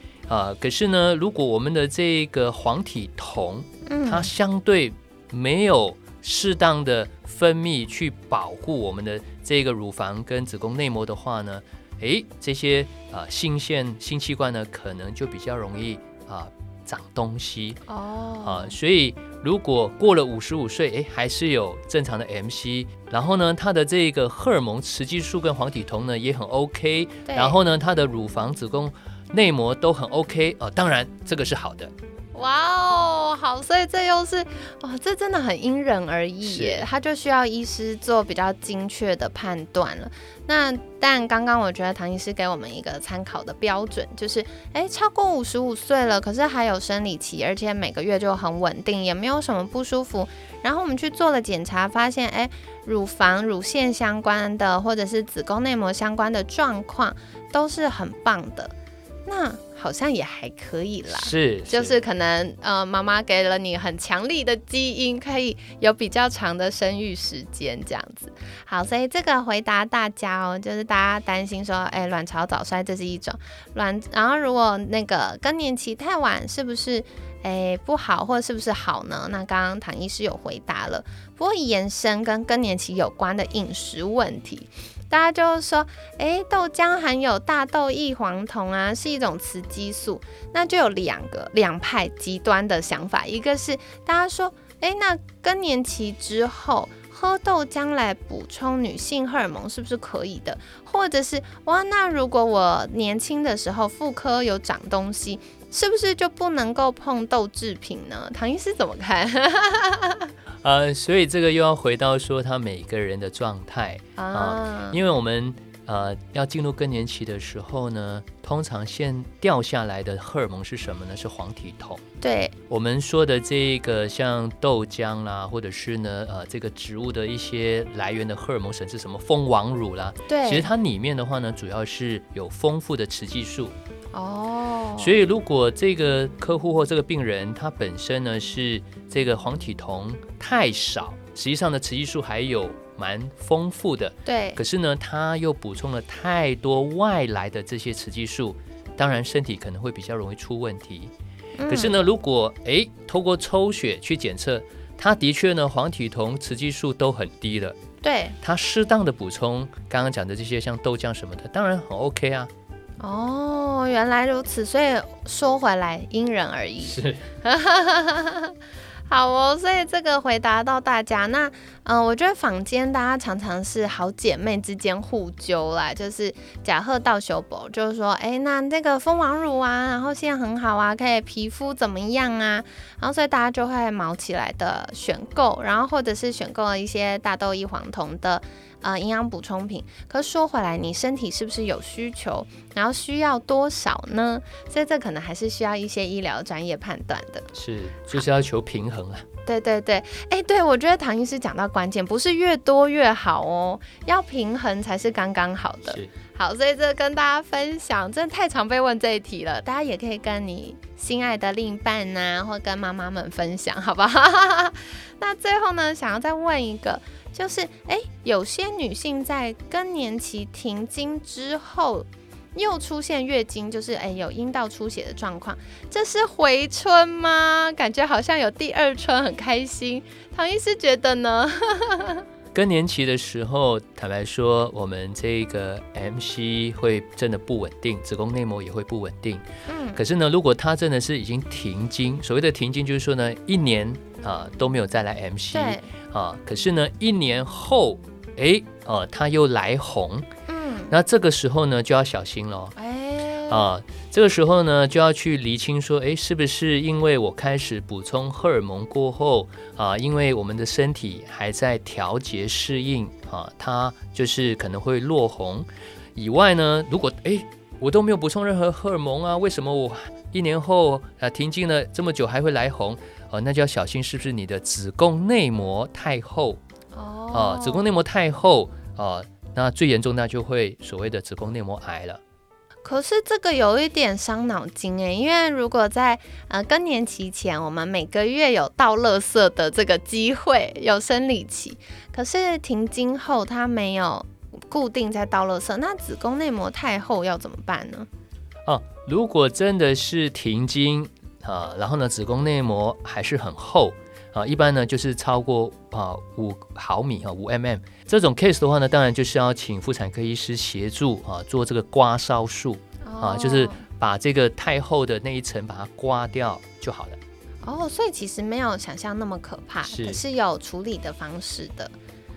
啊、可是呢，如果我们的这个黄体酮嗯。它相对没有适当的分泌去保护我们的这个乳房跟子宫内膜的话呢，诶，这些啊、性腺性器官呢，可能就比较容易啊、长东西。哦。啊，所以如果过了五十五岁，诶，还是有正常的 MC，然后呢，它的这个荷尔蒙雌激素跟黄体酮呢也很 OK，然后呢，它的乳房、子宫内膜都很 OK 哦、当然这个是好的。哇哦，好，所以这又是哦，这真的很因人而异耶，他就需要医师做比较精确的判断了。那但刚刚我觉得唐医师给我们一个参考的标准，就是哎，超过五十五岁了，可是还有生理期，而且每个月就很稳定，也没有什么不舒服。然后我们去做了检查，发现哎，乳房、乳腺相关的，或者是子宫内膜相关的状况都是很棒的。那好像也还可以啦，是，就是可能呃，妈妈给了你很强力的基因，可以有比较长的生育时间这样子。好，所以这个回答大家哦，就是大家担心说，哎，卵巢早衰这是一种卵，然后如果那个更年期太晚，是不是哎不好，或者是不是好呢？那刚刚唐医师有回答了，不过延伸跟更年期有关的饮食问题。大家就是说，诶，豆浆含有大豆异黄酮啊，是一种雌激素。那就有两个两派极端的想法，一个是大家说，诶，那更年期之后喝豆浆来补充女性荷尔蒙是不是可以的？或者是哇，那如果我年轻的时候妇科有长东西，是不是就不能够碰豆制品呢？唐医师怎么看 呃，所以这个又要回到说他每个人的状态，啊？因为我们呃要进入更年期的时候呢，通常先掉下来的荷尔蒙是什么呢？是黄体酮。对，我们说的这个像豆浆啦，或者是呢呃这个植物的一些来源的荷尔蒙，甚至什么蜂王乳啦，对，其实它里面的话呢，主要是有丰富的雌激素。哦，所以如果这个客户或这个病人他本身呢是这个黄体酮太少，实际上呢雌激素还有蛮丰富的，对，可是呢他又补充了太多外来的这些雌激素，当然身体可能会比较容易出问题。嗯。可是呢，如果诶透过抽血去检测，他的确呢黄体酮、雌激素都很低了，对，他适当的补充刚刚讲的这些像豆浆什么的，当然很 OK 啊。哦，原来如此，所以说回来因人而异。是。好哦，所以这个回答到大家。那嗯、呃我觉得坊间大家常常是好姐妹之间互揪啦，就是假贺到修博，就是说，哎，那这个蜂王乳啊，然后现在很好啊，可以皮肤怎么样啊？然后所以大家就会毛起来的选购，然后或者是选购了一些大豆异黄酮的。呃，营养补充品，可说回来，你身体是不是有需求，然后需要多少呢？所以这可能还是需要一些医疗专业判断的。是，就是要求平衡啊。对对对，哎，对我觉得唐医师讲到关键，不是越多越好哦，要平衡才是刚刚好的。是，好，所以这跟大家分享，真的太常被问这一题了，大家也可以跟你心爱的另一半呐、或跟妈妈们分享，好不好？那最后呢，想要再问一个，就是哎，有些女性在更年期停经之后。又出现月经，就是哎有阴道出血的状况，这是回春吗？感觉好像有第二春，很开心。唐医师觉得呢？更年期的时候，坦白说，我们这个 MC 会真的不稳定，子宫内膜也会不稳定。嗯，可是呢，如果她真的是已经停经，所谓的停经就是说呢，一年啊、都没有再来 MC 对，啊，可是呢，一年后，哎，哦、它又来红，嗯，那这个时候呢，就要小心喽。哎，啊，这个时候呢，就要去厘清说，哎，是不是因为我开始补充荷尔蒙过后啊，因为我们的身体还在调节适应啊，它就是可能会落红。以外呢，如果诶，我都没有补充任何荷尔蒙啊，为什么我一年后啊停经了这么久还会来红？哦，那就要小心是不是你的子宫内膜太厚哦啊？子宫内膜太厚啊，那最严重那就会所谓的子宫内膜癌了。可是这个有一点伤脑筋诶，因为如果在呃更年期前，我们每个月有倒垃圾的这个机会，有生理期，可是停经后它没有固定在倒垃圾，那子宫内膜太厚要怎么办呢？哦，如果真的是停经啊，然后呢子宫内膜还是很厚啊，一般呢就是超过啊五毫米啊五 mm 这种 case 的话呢，当然就是要请妇产科医师协助啊做这个刮痧术啊，就是把这个太厚的那一层把它刮掉就好了。哦，所以其实没有想象那么可怕，是可是有处理的方式的。